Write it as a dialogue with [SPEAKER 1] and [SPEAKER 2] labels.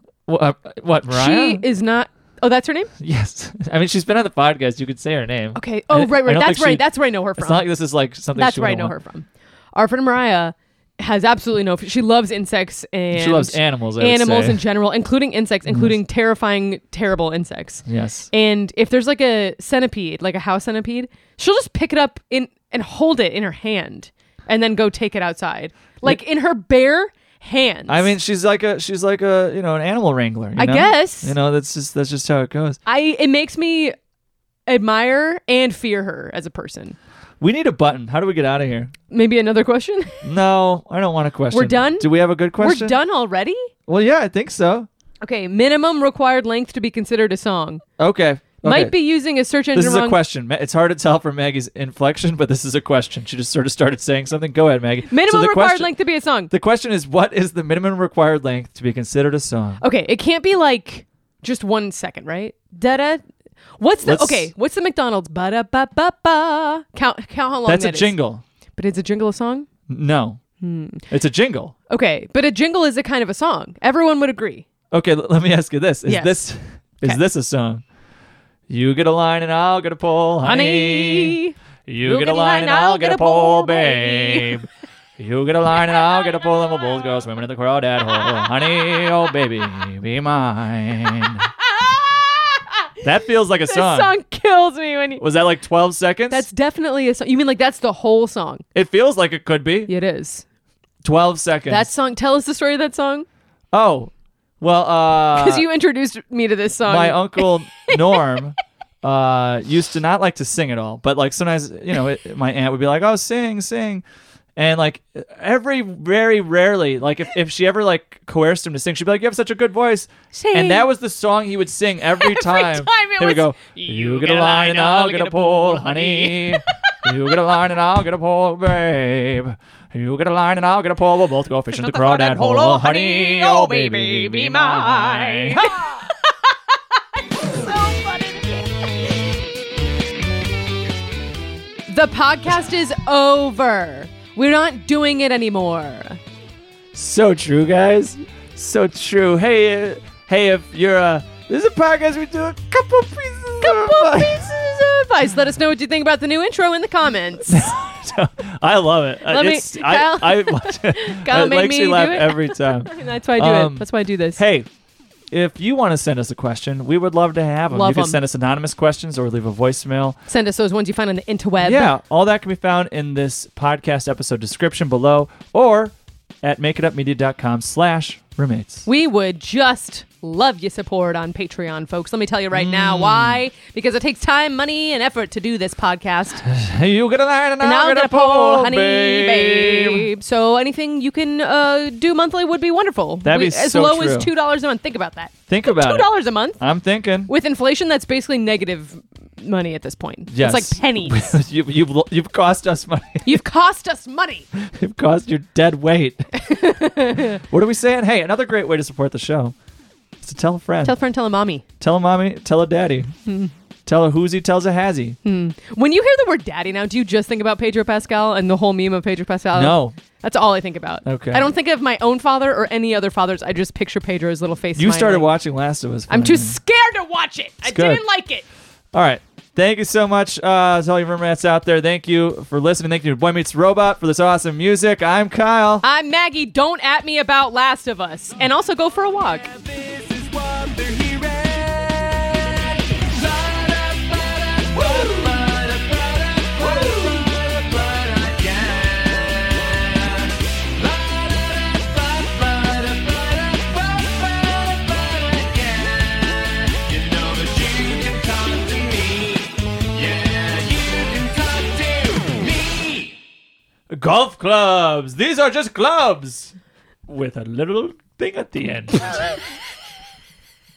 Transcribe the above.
[SPEAKER 1] What? Uh, what? Mariah?
[SPEAKER 2] She is not. Oh, that's her name.
[SPEAKER 1] yes. I mean, she's been on the podcast. You could say her name.
[SPEAKER 2] Okay. Oh,
[SPEAKER 1] I-
[SPEAKER 2] right,
[SPEAKER 1] I
[SPEAKER 2] right.
[SPEAKER 1] don't
[SPEAKER 2] That's
[SPEAKER 1] think
[SPEAKER 2] right.
[SPEAKER 1] she-
[SPEAKER 2] That's where I know her
[SPEAKER 1] It's
[SPEAKER 2] from.
[SPEAKER 1] not like this is like something.
[SPEAKER 2] That's
[SPEAKER 1] she
[SPEAKER 2] where I
[SPEAKER 1] would've
[SPEAKER 2] know
[SPEAKER 1] won-
[SPEAKER 2] her from. Our friend Mariah has absolutely no. She loves insects and
[SPEAKER 1] She loves animals. I would
[SPEAKER 2] animals
[SPEAKER 1] say. Mm-hmm.
[SPEAKER 2] in general, including insects, including terrifying, terrible insects.
[SPEAKER 1] Yes.
[SPEAKER 2] And if there's like a centipede, like a house centipede, she'll just pick it up in and hold it in her hand, and then go take it outside, like in her bare hands.
[SPEAKER 1] I mean, she's like a she's like a you know an animal wrangler. you
[SPEAKER 2] I
[SPEAKER 1] know?
[SPEAKER 2] guess.
[SPEAKER 1] you know that's just that's just how it goes.
[SPEAKER 2] I it makes me admire and fear her as a person.
[SPEAKER 1] We need a button. How do we get out of here?
[SPEAKER 2] Maybe another question.
[SPEAKER 1] No, I don't want a question.
[SPEAKER 2] We're done?
[SPEAKER 1] Do we have a good question?
[SPEAKER 2] We're done already.
[SPEAKER 1] Well, yeah, I think so.
[SPEAKER 2] Okay, minimum required length to be considered a song.
[SPEAKER 1] Okay. okay.
[SPEAKER 2] Might be using a search engine
[SPEAKER 1] This is
[SPEAKER 2] wrong.
[SPEAKER 1] a question. Ma- It's hard to tell from Maggie's inflection, but this is a question. She just sort of started saying something. Go ahead, Maggie. So
[SPEAKER 2] Minimum
[SPEAKER 1] the
[SPEAKER 2] required
[SPEAKER 1] question-
[SPEAKER 2] length to be a song.
[SPEAKER 1] The question is, what is the minimum required length to be considered a song?
[SPEAKER 2] okay, it can't be like just one second, right? Da da. What's the
[SPEAKER 1] Let's-
[SPEAKER 2] okay? What's the McDonald's? Ba da ba ba ba. Count count how long
[SPEAKER 1] That's
[SPEAKER 2] that
[SPEAKER 1] a
[SPEAKER 2] is.
[SPEAKER 1] jingle.
[SPEAKER 2] But is a jingle a song?
[SPEAKER 1] No,
[SPEAKER 2] Hmm.
[SPEAKER 1] it's a jingle.
[SPEAKER 2] Okay, but a jingle is a kind of a song. Everyone would agree.
[SPEAKER 1] Okay, l- let me ask you this: Is
[SPEAKER 2] Yes.
[SPEAKER 1] this is
[SPEAKER 2] Okay.
[SPEAKER 1] this a song? You get a line and I'll get a pole, honey.
[SPEAKER 2] Honey.
[SPEAKER 1] You get a line and I'll get a pole, babe. You get a line and I'll get a pole, and we'll both go swimming in the crawdad hole, honey. Oh baby, be mine. That feels like a
[SPEAKER 2] This
[SPEAKER 1] song.
[SPEAKER 2] song kills me when you.
[SPEAKER 1] Was that like 12 seconds?
[SPEAKER 2] That's definitely a song. You mean like that's the whole song?
[SPEAKER 1] it feels like it could be
[SPEAKER 2] It is.
[SPEAKER 1] 12 seconds.
[SPEAKER 2] That song. Tell us the story of that song.
[SPEAKER 1] oh well. Uh,
[SPEAKER 2] Because you introduced me to this song.
[SPEAKER 1] my uncle Norm uh, used to not like to sing at all, but like sometimes you know it, my aunt would be like, "Oh, sing, sing," and like every very rarely, like if, if she ever like coerced him to sing, she'd be like, "You have such a good voice,"
[SPEAKER 2] Sing.
[SPEAKER 1] and that was the song he would sing every,
[SPEAKER 2] time it
[SPEAKER 1] Here we
[SPEAKER 2] was,
[SPEAKER 1] go. You get a line and I'll get a pole, honey. You get a line and I'll get a pole, babe. You get a line and I'll get a pole. We'll both go fishing the crawdad hole, oh, honey. Oh, baby, be mine.
[SPEAKER 2] The podcast is over. We're not doing it anymore.
[SPEAKER 1] So true, guys. So true. Hey, uh, hey, if you're uh, this is a podcast we do a couple pieces. Couple
[SPEAKER 2] Pieces of advice. Let us know what you think about the new intro in the comments.
[SPEAKER 1] I love it. Uh,
[SPEAKER 2] Let me-
[SPEAKER 1] it's, I,
[SPEAKER 2] Kyle-
[SPEAKER 1] I watch it.
[SPEAKER 2] Kyle
[SPEAKER 1] it
[SPEAKER 2] made
[SPEAKER 1] makes
[SPEAKER 2] me
[SPEAKER 1] me laugh
[SPEAKER 2] do it.
[SPEAKER 1] every time.
[SPEAKER 2] That's why I do
[SPEAKER 1] Um,
[SPEAKER 2] it. That's why I do this.
[SPEAKER 1] hey, if you want to send us a question, we would love to have them.
[SPEAKER 2] Love
[SPEAKER 1] you can
[SPEAKER 2] 'em.
[SPEAKER 1] send us anonymous questions or leave a voicemail.
[SPEAKER 2] Send us those ones you find on the interweb.
[SPEAKER 1] Yeah, all that can be found in this podcast episode description below or at makeitupmedia.com slash roommates.
[SPEAKER 2] We would just love your support on Patreon, folks. Let me tell you right now
[SPEAKER 1] Mm.
[SPEAKER 2] why. Because it takes time, money, and effort to do this podcast.
[SPEAKER 1] Hey, you get a line and,
[SPEAKER 2] and
[SPEAKER 1] I'll
[SPEAKER 2] now
[SPEAKER 1] get
[SPEAKER 2] gonna
[SPEAKER 1] a pole,
[SPEAKER 2] honey,
[SPEAKER 1] babe.
[SPEAKER 2] babe. So anything you can uh, do monthly would be wonderful.
[SPEAKER 1] That'd be
[SPEAKER 2] We- as
[SPEAKER 1] so
[SPEAKER 2] low
[SPEAKER 1] true.
[SPEAKER 2] as two dollars a month. Think about that.
[SPEAKER 1] Think about
[SPEAKER 2] Two
[SPEAKER 1] it.
[SPEAKER 2] dollars a month
[SPEAKER 1] I'm thinking.
[SPEAKER 2] with inflation. That's basically negative money at this point.
[SPEAKER 1] Yes.
[SPEAKER 2] It's like pennies.
[SPEAKER 1] you, you've lo- you've cost us money.
[SPEAKER 2] You've cost us money.
[SPEAKER 1] You've cost your dead weight. what are we saying? Hey, another great way to support the show is to tell a friend.
[SPEAKER 2] Tell a friend, tell a mommy.
[SPEAKER 1] Tell a mommy, tell a daddy. Tell a whoozy, tells a hazy.
[SPEAKER 2] When you hear the word daddy now, do you just think about Pedro Pascal and the whole meme of Pedro Pascal?
[SPEAKER 1] No.
[SPEAKER 2] That's all I think about.
[SPEAKER 1] Okay.
[SPEAKER 2] I don't think of my own father or any other fathers. I just picture Pedro's little face.
[SPEAKER 1] You started
[SPEAKER 2] smiling.
[SPEAKER 1] watching Last of Us.
[SPEAKER 2] I'm too
[SPEAKER 1] finally.
[SPEAKER 2] scared to watch it. I
[SPEAKER 1] good.
[SPEAKER 2] didn't like it.
[SPEAKER 1] All right. Thank you so much uh, to all you roommates out there. Thank you for listening. Thank you to Boy Meets Robot for this awesome music. I'm Kyle.
[SPEAKER 2] I'm Maggie. Don't at me about Last of Us. And also go for a walk.
[SPEAKER 3] This is what they're hearing. Ba-da-ba-da, woo, ba-da-ba-da, woo, ba-da-ba-da, yeah. Ba-da-da-ba, ba-da-ba-da, ba-da-ba-da, yeah. You know that you can talk to me. Yeah, you can talk to me.
[SPEAKER 1] Golf clubs. These are just clubs with a little thing at the end.
[SPEAKER 4] That's it.